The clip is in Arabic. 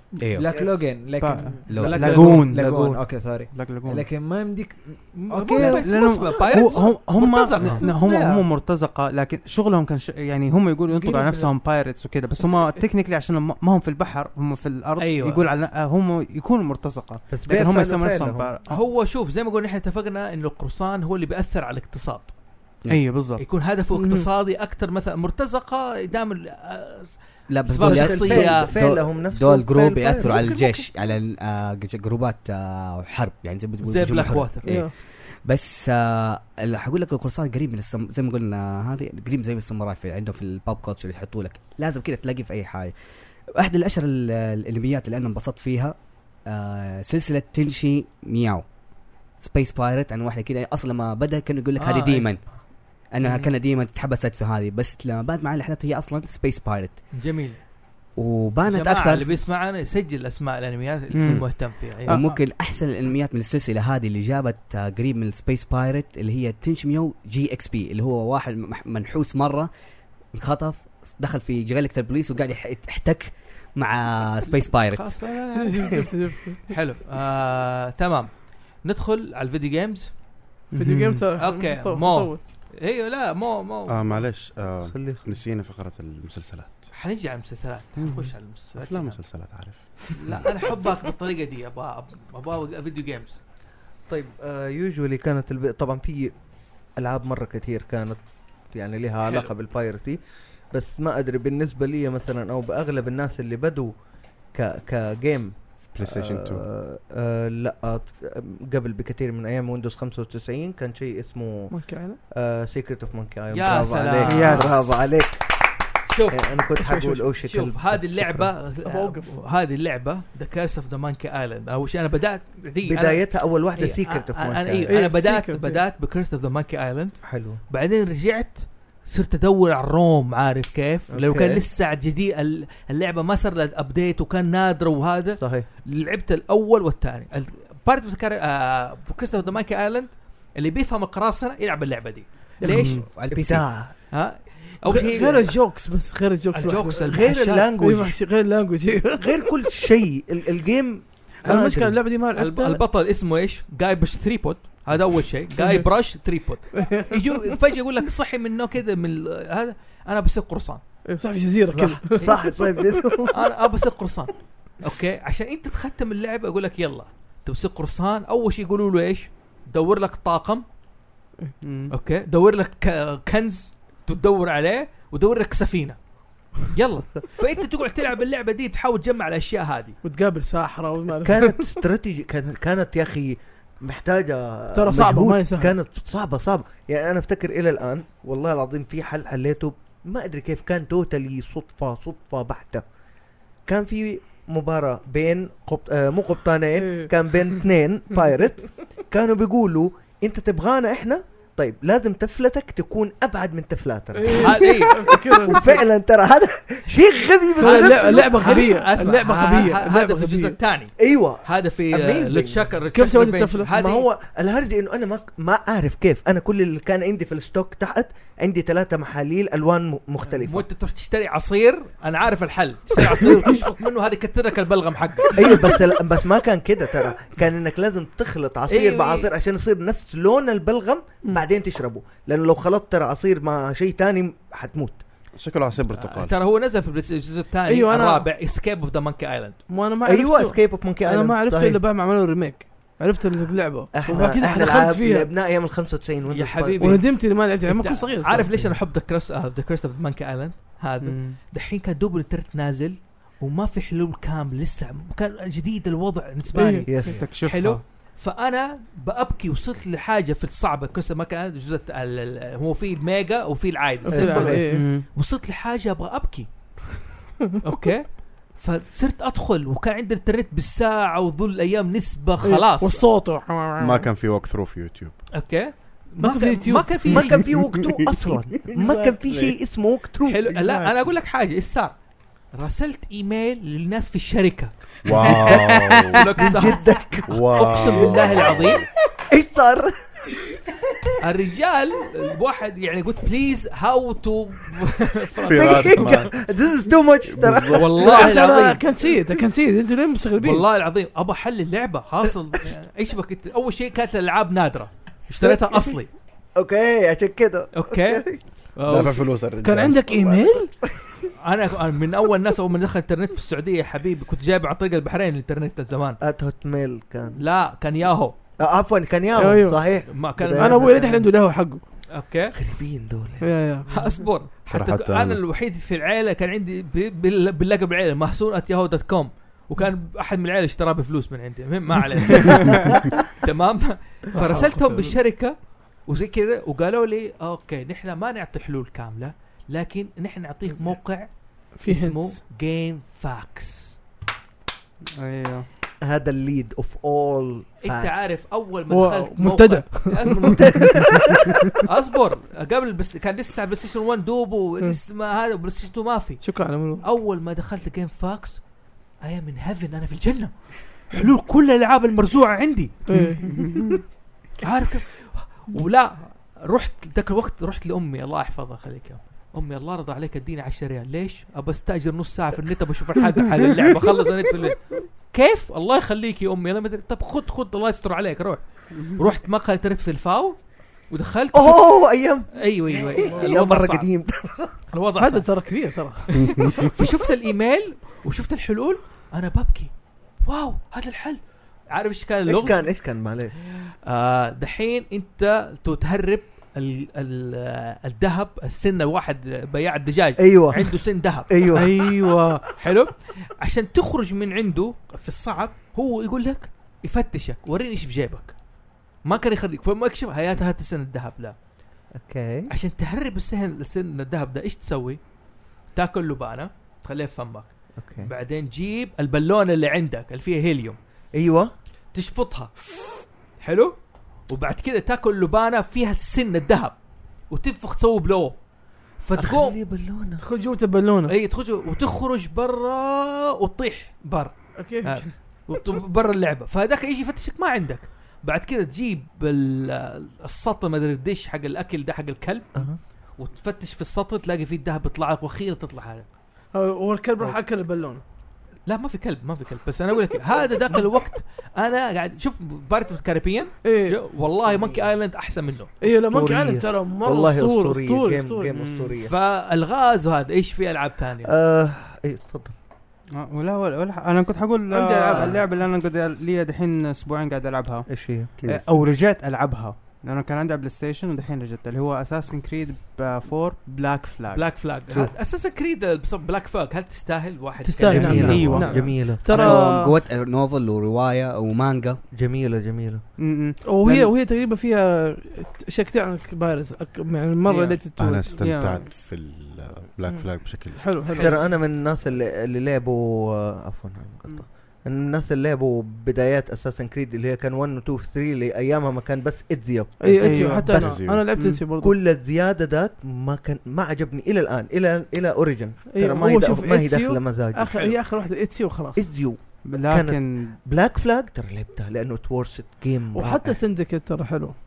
ايوه بلاك لوجن لكن لو- بلاك لاجون. لاجون اوكي سوري بلاك Oh. لاجون لكن ما يمديك اوكي أوكي، لأنه هو- لانه هم هم مرتزقة. ن- هم لا. هم مرتزقه لكن شغلهم كان ش... يعني هم يقولوا ينطقوا على قريب نفسهم بايرتس وكذا بس هم تكنيكلي عشان ما ما هم في البحر هم في الارض أيوة. يقول على آه، هم يكونوا مرتزقه بس لكن هم بيفعلوا يسموا فعلا نفسهم هم. باير- هو شوف زي ما قلنا احنا اتفقنا انه القرصان هو اللي بياثر على الاقتصاد ايوه بالضبط يكون هدفه مم. اقتصادي اكثر مثلا مرتزقه دائما آه، لا بس أسباب دول فعل- شخصية. يأث- دول- فعلهم نفسهم دول جروب فعل- ياثروا على ممكن- الجيش على ال- آه، ج- جروبات آه، حرب يعني زي ما تقول زي جيوش بلاك حرب. واتر. إيه. يا. بس آه اللي حقول لك القرصان قريب من السم... زي ما قلنا هذه قريب زي الساموراي في عندهم في البوب كلتشر يحطوا لك لازم كده تلاقي في اي حاجه احد الاشهر ال- الانميات اللي انا انبسطت فيها آه سلسله تنشي مياو سبيس بايرت عن واحده كده اصلا لما بدا كان يقول لك آه، هذه أيوة. ديمن انها مم. كانت ديمن اتحبست في هذه بس لما بان معي الاحداث هي اصلا سبيس بايرت جميل وبانت جماعة اكثر اللي بيسمعنا يسجل اسماء الانميات اللي مم. هو مهتم فيها آه. أيوة. وممكن احسن الانميات من السلسله هذه اللي جابت آه، قريب من السبيس بايرت اللي هي تنشميو جي اكس بي اللي هو واحد مح- منحوس مره انخطف دخل في جالكت البوليس وقاعد يح- يحتك مع سبيس بايرت آه، خلاص لا، لا، لا. شفت شفت شفت حلو آه، تمام ندخل على الفيديو جيمز فيديو جيم ترى أوكي، طول- مو. طول. ايوه لا مو مو آه معلش آه خليه نسينا فقره المسلسلات حنجي على المسلسلات نخش على المسلسلات افلام مسلسلات عارف لا انا حبك بالطريقه دي ابغى ابغى فيديو جيمز طيب يوجولي كانت الب... طبعا في العاب مره كثير كانت يعني لها حلو. علاقه بالبايرتي بس ما ادري بالنسبه لي مثلا او باغلب الناس اللي بدوا ك كجيم بلاي ستيشن 2 آه آه لا آه قبل بكثير من ايام ويندوز 95 كان شيء اسمه ما كان سيكريت اوف مونكي ايلاند يا برافو سلام. عليك يس. برافو عليك شوف إيه، انا كنت اسمع، شوف، حقول او شيت شوف هذه اللعبه أبغى أوقف. آه، هذه اللعبه ذا كيرس اوف ذا مانكي ايلاند اول شيء انا بدات دقيقة، أنا- بدايتها اول واحده إيه، سيكريت اوف أنا- انا مونكي إيه، انا إيه، بدات Secret، إيه. بدات بكيرس اوف ذا مانكي ايلاند حلو بعدين رجعت صرت ادور على الروم عارف كيف؟ لو كان أوكي. لسه عاد جديد ال- اللعبه ما صار لها ابديت وكان نادره وهذا صحيح لعبت الاول والثاني بارت اوف كريستوف ذا مايكي ايلاند اللي بيفهم القراصنه يلعب اللعبه دي ليش؟ على البي سي ها؟ اول شيء غير الجوكس بس غير الجوكس الجوكس لوحده. غير الوحشة. إيه، اللانجوج وحش- غير اللانجوج إيه. غير كل شيء ال- الجيم ما انا المشكله أدري. اللعبه دي ما الب- عرفتها البطل اسمه ايش؟ جاي بش ثريبود هذا اول شيء جاي براش ثريبود يجوا فجاه يقول لك صحي منه كذا من ال- هذا انا بصير قرصان إيه، صح في جزيره كذا صح صح طيب انا ابى اصير قرصان اوكي عشان انت تختم اللعبه اقول لك يلا تبي تصير قرصان اول شيء يقولوا له ايش؟ دور لك طاقم اوكي دور لك ك- كنز تدور عليه ودور لك سفينه يلا فانت تقعد تلعب اللعبه دي تحاول تجمع الاشياء هذه وتقابل ساحره وما أعرف. كانت استراتيجي كانت كانت يا اخي محتاجه ترى صعبة، مجهود. ما هي سهلة. كانت صعبه صعبه يعني انا افتكر الى الان والله العظيم في حل حليته ما ادري كيف كان توتالي صدفه صدفه بحته كان في مباراه بين قبط... آه مو إيه. قبطانين كان بين اثنين بايرت كانوا بيقولوا انت تبغانا احنا طيب لازم تفلتك تكون ابعد من تفلاتنا إيه. هذا إيه. أفتكرها. وفعلا ترى هذا شيء غبي بس ترى اللعبة- غبي. اللعبه غبيه أسمع، اللعبه ه- غبيه ه- هذا اللعبة في الجزء غبية. الثاني ايوه هذا في آه، Amazing. لتشكر كيف سويت Revenge. الطفلة؟ هذه ما هو الهرجه انه انا ما ما اعرف كيف انا كل اللي كان عندي في الستوك تحت عندي ثلاثه محاليل الوان م- مو مختلفه انت تروح تشتري عصير انا عارف الحل تشتري عصير تشفط منه هذا يكتر لك البلغم حقك ايوه بس ال- بس ما كان كده ترى كان انك لازم تخلط عصير أيوة. بعصير عشان يصير نفس لون البلغم مم. بعدين تشربه لانه لو خلطت ترى عصير مع شيء تاني حتموت شكله عصير برتقال آه، ترى هو نزل في البلاي ستيشن الجزء الثاني أيوة أيوة أنا- الرابع اسكيب اوف ذا مانكي ايلاند مو انا ما عرفته أيوة، ايوه اسكيب اوف مونكي انا ما طيب. عرفته الا بعد ما عملوا الريميك عرفت اللعبه احنا وأكيد احنا دخلت دخلت فيها. فيها لعبناء ايام ال 95 وأنت يا صغير. حبيبي. وندمت اني ما لعبت يعني ما أنت كنت صغير عارف ليش انا احب ذا كريست ذا كريست اوف مانكي ايلاند هذا دحين كان دوب الانترنت نازل وما في حلول كامل لسه كان جديد الوضع بالنسبه لي إيه. يس استكشفها حلو. فانا بابكي وصلت لحاجه في الصعبه كريست ما كان الجزء الت- ال- ال- هو في الميجا وفي العادي أصير أصير طبيعي. إيه. مم. وصلت لحاجه ابغى ابكي اوكي فصرت ادخل وكان عندي الانترنت بالساعه وظل ايام نسبه إيه، خلاص والصوت ما كان في وك ثرو في يوتيوب اوكي ما كان في يوتيوب. ما كان في ما كان في ووك ترو اصلا ما كان في شيء اسمه ووك ترو حلو لا انا اقول لك حاجه ايش صار؟ راسلت ايميل للناس في الشركه واو لك صح. واو اقسم بالله العظيم ايش صار؟ الرجال الواحد يعني قلت بليز هاو تو في راس مال. This is too much ترى والله العظيم كان سيء كان سيء انتوا ليه مستغربين والله العظيم ابى احل اللعبه حاصل يعني ايش بك إنت؟ اول شيء كانت الالعاب نادره اشتريتها اصلي اوكي عشان كذا اوكي دافع فلوس الرجال كان عندك ايميل؟ انا من اول الناس اول ما دخلت الانترنت في السعوديه يا حبيبي كنت جايب عن طريق البحرين الانترنت زمان ات هوت ميل كان لا كان ياهو آه، عفوا كان ياهو أيوه. صحيح ما كان بداية. انا ابوي لدحين عنده له حقه اوكي غريبين دول يا يا اصبر حتى حتى انا, أنا. الوحيد في العيله كان عندي ب- بال- باللقب العيله محسون ات ياهو دوت كوم وكان احد من العيله اشتراه بفلوس من عندي المهم ما عليه تمام فرسلتهم بالشركه وزي كذا وقالوا لي اوكي نحن ما نعطي حلول كامله لكن نحن نعطيك موقع في اسمه هنت جيم فاكس ايوه هذا الليد اوف اول انت عارف اول ما هو دخلت منتدى. موقع- أصبر منتدى. اصبر قبل بس كان لسه بلاي ستيشن 1 دوبو لسه ما هذا بلاي ستيشن 2 ما في شكرا على منو اول ما دخلت جيم فاكس اي من هيفن انا في الجنه حلول كل الالعاب المرزوعه عندي عارف كيف ولا رحت ذاك الوقت رحت لامي الله يحفظها خليك يا أم. امي الله رضى عليك اديني 10 ريال ليش؟ ابى استاجر نص ساعه في النت ابى اشوف الحاجه حق اللعبه خلص النت في النت كيف؟ الله يخليك يا امي انا ما ادري طب خد خد الله يستر عليك روح رحت مقهى الانترنت في الفاو ودخلت اوه ايام ايوه ايوه, أيوة. ايام الوضع مره صعب. قديم الوضع هذا صعب. ترى كبير ترى فشفت الايميل وشفت الحلول انا ببكي واو هذا الحل عارف ايش كان ايش اللغز؟ كان ايش كان معليش آه دحين انت تو تهرب ال ال آه، الذهب السن الواحد بياع الدجاج ايوه عنده سن ذهب ايوه ايوه حلو عشان تخرج من عنده في الصعب هو يقول لك يفتشك وريني ايش في جيبك ما كان يخرج فما اكشف هيا هات سن الذهب لا اوكي عشان تهرب السن سن الذهب ده ايش تسوي؟ تاكل لبانه تخليها في فمك اوكي بعدين جيب البالونه اللي عندك اللي فيها هيليوم ايوه تشفطها حلو وبعد كده تاكل لبانه فيها سن الذهب وتنفخ تسوي بلو فتقوم اخليه بالونه تدخل جوة البالونه اي إيه، تخرج وتخرج برا وتطيح برا اوكي آه. وت- برا اللعبه فهذاك يجي يفتشك ما عندك بعد كده تجيب ال- السطل ما ادري الدش حق الاكل ده حق الكلب أها. وتفتش في السطل تلاقي فيه الذهب يطلع لك واخيرا تطلع حاجه هو الكلب راح اكل البالونه لا ما في كلب ما في كلب بس انا اقول لك هذا ذاك الوقت انا قاعد شوف بارت اوف الكاريبيان ايه جو- والله مونكي ايلاند احسن منه ايه لا ما أسطورية. كان ترى مره والله اسطوري اسطوري اسطوريه جيم اسطوري جيم اسطوريه فالغاز وهذا ايش في العاب ثانيه آه، اي تفضل آه، ولا ولا, ولا انا كنت حقول عندي ألعاب. آه، اللعبه اللي انا قد لي دحين اسبوعين قاعد العبها ايش هي؟ آه، او رجعت العبها لانه كان عندي على بلاي ستيشن ودحين رجعت اللي هو اساسن كريد 4 بلاك فلاج بلاك فلاج اساسا كريد بلاك فلاج هل تستاهل واحد تستاهل، يتكلم؟ جميلة أيوة. نعم. جميلة ترى أصله قوة نوفل وروايه ومانجا جميلة جميلة وهي لأن- وهي تقريبا فيها اشياء كثير عنك بارز أك- يعني مره إيه. ليت تو- انا استمتعت في البلاك فلاج بشكل حلو حلو ترى أنا من الناس اللي, اللي لعبوا آه، عفوا أنا مقطع. الناس اللي لعبوا بدايات اساسن كريد اللي هي كان 1 و 2 و 3 اللي ايامها ما كان بس ادزيو اي أيوة. اتسيو حتى انا بس- انا لعبت مم. اتسيو برضه كل الزياده ذاك ما كان ما عجبني الى الان الى الى اوريجن ترى أيوة، ما هي هو دا- شوف ما هي إتسيو داخله مزاجي اخر هي اخر واحده اتسيو وخلاص ادزيو لكن بلاك فلاج ترى لعبتها لانه تورست جيم وحتى سندكت ترى حلو